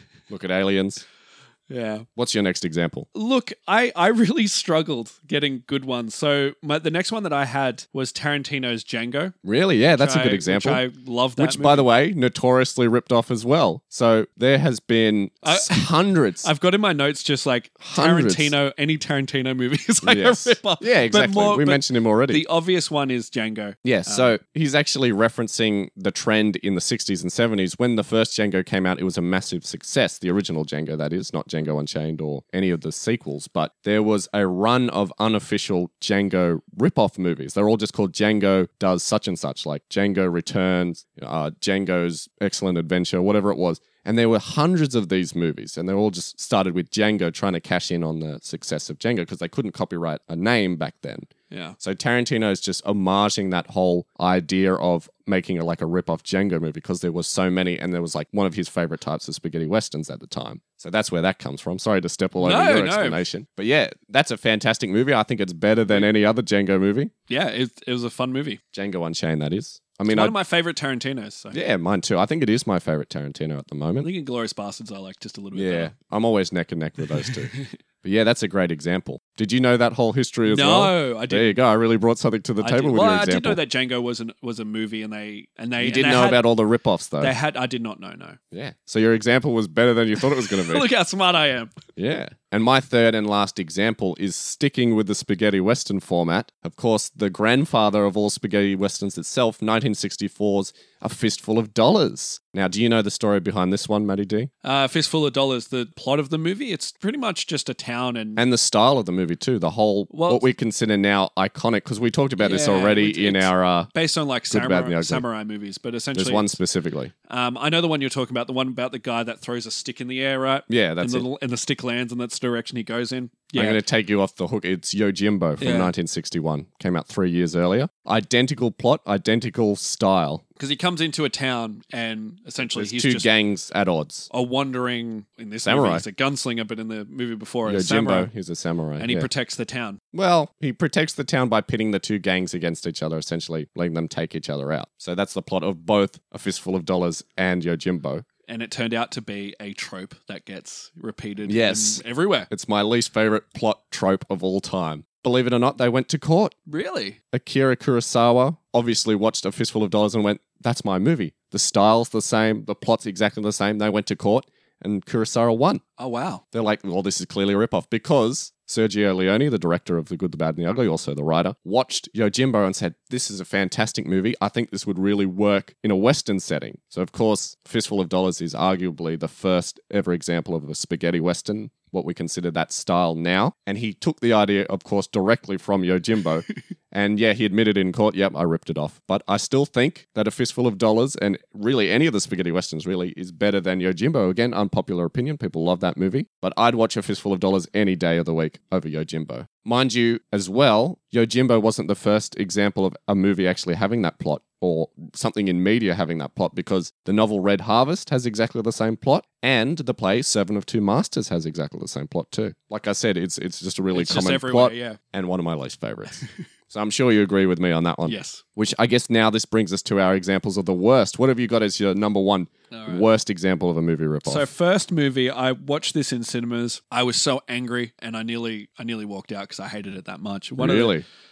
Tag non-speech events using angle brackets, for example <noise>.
look at Aliens. yeah. What's your next example? Look, I, I really <laughs> struggled getting good ones. So my, the next one that I had was Tarantino's Django. Really? Yeah, that's a which good I- example. Which I love that. which by the way notoriously ripped off as well so there has been I- s- hundreds <laughs> I've got in my notes just like Hundreds. Tarantino, any Tarantino movie is like Yes. a rip off. yeah exactly more- we but mentioned him already The obvious one is Django. yeah so he's actually referencing the trend in the 60s and 70s when the first django came out it was a massive success the original django that is not Django Unchained or any of the sequels, but there was a run of unofficial Django ripoff movies. They're all just called Django Does Such and Such, like Django Returns, uh, Django's Excellent Adventure, whatever it was. And there were hundreds of these movies, and they all just started with Django trying to cash in on the success of Django because they couldn't copyright a name back then. Yeah. So Tarantino is just homaging that whole idea of making a, like a rip-off Django movie because there was so many and there was like one of his favorite types of spaghetti westerns at the time. So that's where that comes from. Sorry to step all over No, your no. explanation. But yeah, that's a fantastic movie. I think it's better than any other Django movie. Yeah, it, it was a fun movie. Django Unchained that is. I It's mean, one I, of my favorite Tarantinos. So. yeah, mine too. I think it is my favorite Tarantino at the I moment. think Inglorious Bastards I like just a little bit Yeah, I'm always neck and neck with those <laughs> two. but yeah, that's a great example. Did you know that whole history better. as well? No, I There did. you go. I really brought something to the I table did. with Well, your I example. did know that Django was an, was a movie, and they and they You and didn't they know had- about all the rip-offs though. They had. I did not know. No. <laughs> Yeah. So your example was better than you thought it was going to be. Look how smart I am. yeah. And my third and last example is sticking with the spaghetti western format. Of course, the grandfather of all spaghetti westerns itself, 1964's A Fistful of Dollars. Now, do you know the story behind this one, Matty D? Uh, Fistful of Dollars. The plot of the movie. It's pretty much just a town and And the style of the movie too. The whole Well- what we consider now iconic because we talked about this Yeah, already we- in it's- our. Uh, based on like Good, Bad, and the samurai, Ugly. samurai movies, but essentially, there's one specifically. um, I know the one you're talking about, the one about the guy that throws a stick in the air, right? Yeah, that's and it. the, and the stick lands, and that's the direction he goes in. I'm Yeah, going to take you off the hook. It's Yojimbo from Yeah. 1961. Came out three years earlier. Identical plot, identical style. because he comes into a town and essentially There's he's two just gangs at odds. a wandering in this Samurai. movie. He's a gunslinger, but in the movie before, Yojimbo, a samurai, he's a samurai. and he yeah. protects the town. well, he protects the town by pitting the two gangs against each other, essentially letting them take each other out. So that's the plot of both A Fistful of Dollars and Yojimbo. And it turned out to be a trope that gets repeated. Yes. in- everywhere. It's my least favorite plot trope of all time. Believe it or not, they went to court. Really? Akira Kurosawa obviously watched A Fistful of Dollars and went, that's my movie. The style's the same, the plot's exactly the same. They went to court and Kurosawa won. Oh wow. They're like, well, this is clearly a ripoff because Sergio Leone, the director of The Good, the Bad, and the Ugly, also the writer, watched Yojimbo and said, This is a fantastic movie. I think this would really work in a Western setting. So, of course, Fistful of Dollars is arguably the first ever example of a spaghetti Western, what we consider that style now. And he took the idea, of course, directly from Yojimbo. and yeah, he admitted in court, Yep, I ripped it off. But I still think that A Fistful of Dollars and really any of the spaghetti Westerns really is better than Yojimbo. Again, unpopular opinion. People love that movie. But I'd watch A Fistful of Dollars any day of the week over Yojimbo. Mind you, as well, Yojimbo wasn't the first example of a movie actually having that plot or something in media having that plot because the novel Red Harvest has exactly the same plot and the play Seven of Two Masters has exactly the same plot too. Like I said, it's it's just a really it's just common everywhere. plot Yeah. and one of my least favorites. so I'm sure you agree with me on that one. Yes. Which I guess now this brings us to our examples of the worst. What have you got as your number one All right. worst example of a movie ripoff? So first movie, I watched this in cinemas. I was so angry, and I nearly, I nearly walked out because I hated it that much. One of the- really?